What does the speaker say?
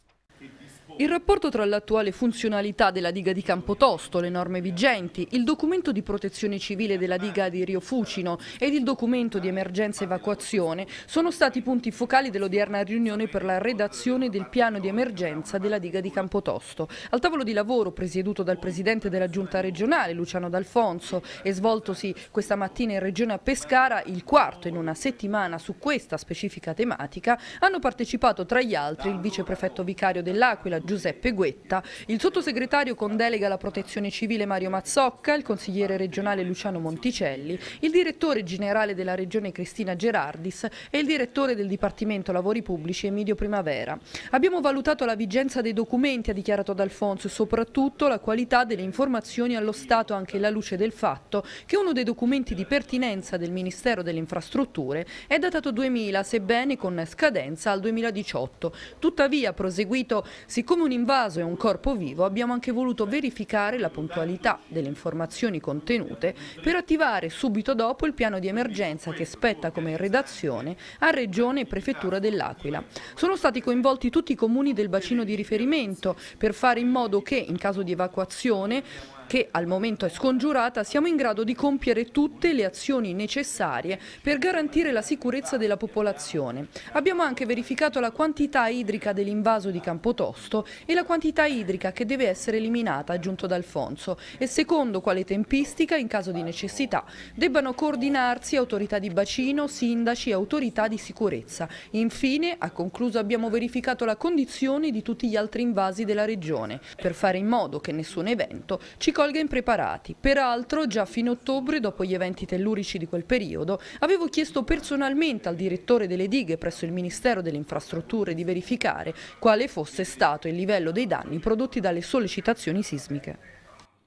Il rapporto tra l'attuale funzionalità della diga di Campotosto, le norme vigenti, il documento di protezione civile della diga di Rio Fucino ed il documento di emergenza evacuazione sono stati punti focali dell'odierna riunione per la redazione del piano di emergenza della diga di Campotosto. Al tavolo di lavoro presieduto dal presidente della giunta regionale Luciano D'Alfonso e svoltosi questa mattina in regione a Pescara, il quarto in una settimana su questa specifica tematica, hanno partecipato tra gli altri il viceprefetto vicario dell'Aquila Giuseppe Guetta, il sottosegretario con delega alla protezione civile Mario Mazzocca, il consigliere regionale Luciano Monticelli, il direttore generale della regione Cristina Gerardis e il direttore del Dipartimento Lavori Pubblici Emidio Primavera. Abbiamo valutato la vigenza dei documenti, ha dichiarato D'Alfonso, e soprattutto la qualità delle informazioni allo Stato anche alla luce del fatto che uno dei documenti di pertinenza del Ministero delle Infrastrutture è datato 2000, sebbene con scadenza al 2018. Tuttavia, proseguito, siccome come un invaso e un corpo vivo abbiamo anche voluto verificare la puntualità delle informazioni contenute per attivare subito dopo il piano di emergenza che spetta come redazione a Regione e Prefettura dell'Aquila. Sono stati coinvolti tutti i comuni del bacino di riferimento per fare in modo che in caso di evacuazione che al momento è scongiurata, siamo in grado di compiere tutte le azioni necessarie per garantire la sicurezza della popolazione. Abbiamo anche verificato la quantità idrica dell'invaso di Campotosto e la quantità idrica che deve essere eliminata, aggiunto da Alfonso, e secondo quale tempistica, in caso di necessità, debbano coordinarsi autorità di bacino, sindaci e autorità di sicurezza. Infine, ha concluso, abbiamo verificato la condizione di tutti gli altri invasi della regione, per fare in modo che nessun evento ci colga impreparati. Peraltro, già a fine ottobre, dopo gli eventi tellurici di quel periodo, avevo chiesto personalmente al direttore delle dighe presso il Ministero delle Infrastrutture di verificare quale fosse stato il livello dei danni prodotti dalle sollecitazioni sismiche.